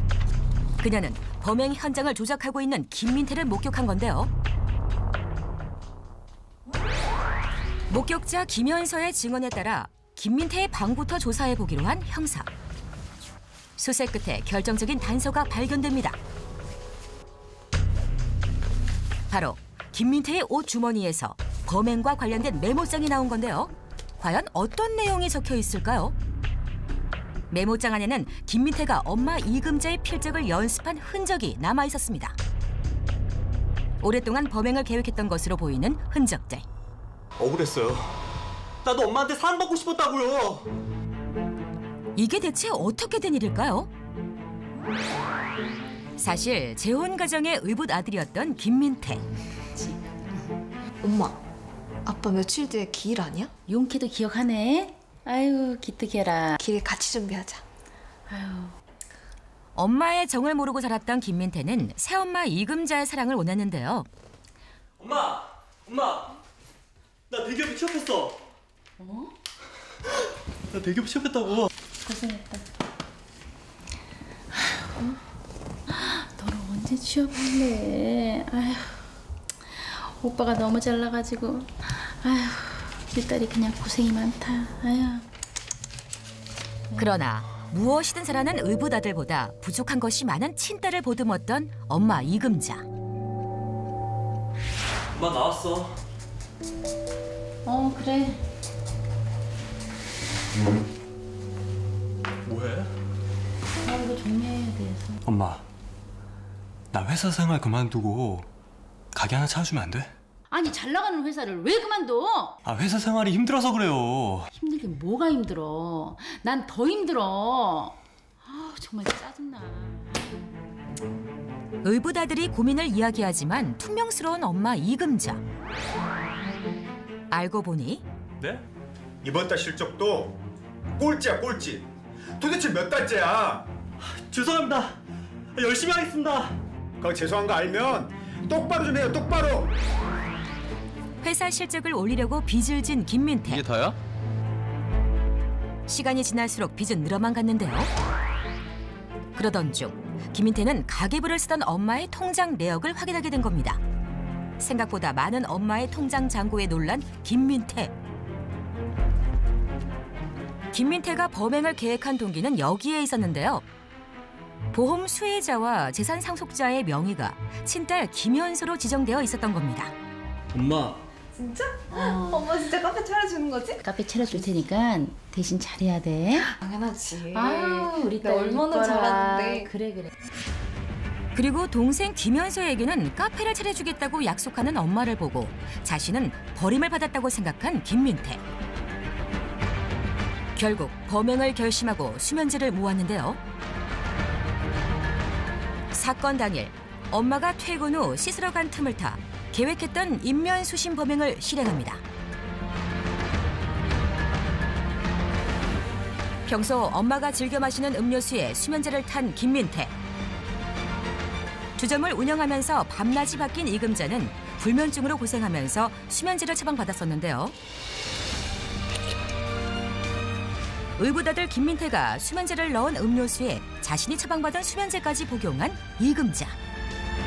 그녀는 범행 현장을 조작하고 있는 김민태를 목격한 건데요. 목격자 김현서의 증언에 따라 김민태의 방부터 조사해 보기로 한 형사. 수색 끝에 결정적인 단서가 발견됩니다. 바로 김민태의 옷 주머니에서 범행과 관련된 메모장이 나온 건데요. 과연 어떤 내용이 적혀 있을까요? 메모장 안에는 김민태가 엄마 이금자의 필적을 연습한 흔적이 남아 있었습니다. 오랫동안 범행을 계획했던 것으로 보이는 흔적들. 억울했어요. 나도 엄마한테 사랑받고 싶었다고요. 이게 대체 어떻게 된 일일까요? 사실 재혼 가정의 의붓 아들이었던 김민태. 엄마, 아빠 며칠 뒤에 기일 아니야? 용케도 기억하네. 아유 기특해라. 기일 같이 준비하자. 아유 엄마의 정을 모르고 자랐던 김민태는 새엄마 이금자의 사랑을 원했는데요. 엄마, 엄마, 나 대기업에 취업했어. 어? 나 대기업 취업했다고. 고생했다. 언제 취업할래? 아휴 오빠가 너무 잘나가지고 아휴 우리 딸이 그냥 고생이 많다. 아휴. 그러나 무엇이든 잘하는 의붓 아들보다 부족한 것이 많은 친딸을 보듬었던 엄마 이금자. 엄마 나왔어. 어 그래. 뭐해? 아 이거 정리해야 돼서. 엄마, 나 회사 생활 그만두고 가게 하나 찾아주면 안 돼? 아니 잘 나가는 회사를 왜 그만둬? 아 회사 생활이 힘들어서 그래요. 힘들게 뭐가 힘들어? 난 더 힘들어. 아 정말 짜증나. 의붓 아들이 고민을 이야기하지만 퉁명스러운 엄마 이금자. 알고 보니 네? 이번 달 실적도 꼴찌야 꼴찌 도대체 몇 달째야 죄송합니다. 열심히 하겠습니다. 그거 죄송한 거 알면 똑바로 좀 해요 똑바로 회사 실적을 올리려고 빚을 진 김민태. 이게 다야? 시간이 지날수록 빚은 늘어만 갔는데요. 그러던 중 김민태는 가계부를 쓰던 엄마의 통장 내역을 확인하게 된 겁니다. 생각보다 많은 엄마의 통장 잔고에 놀란 김민태. 김민태가 범행을 계획한 동기는 여기에 있었는데요. 보험 수혜자와 재산 상속자의 명의가 친딸 김현수로 지정되어 있었던 겁니다. 엄마, 진짜? 어, 엄마 진짜 카페 차려주는 거지? 카페 차려줄 테니까 대신 잘해야 돼. 당연하지. 아유 우리 딸 얼마나 이뻐라. 잘하는데. 그래 그래. 그리고 동생 김현서에게는 카페를 차려주겠다고 약속하는 엄마를 보고 자신은 버림을 받았다고 생각한 김민태. 결국 범행을 결심하고 수면제를 모았는데요. 사건 당일 엄마가 퇴근 후 씻으러 간 틈을 타 계획했던 인면 수신 범행을 실행합니다. 평소 엄마가 즐겨 마시는 음료수에 수면제를 탄 김민태. 주점을 운영하면서 밤낮이 바뀐 이금자는 불면증으로 고생하면서 수면제를 처방받았었는데요. 의붓아들 김민태가 수면제를 넣은 음료수에 자신이 처방받은 수면제까지 복용한 이금자.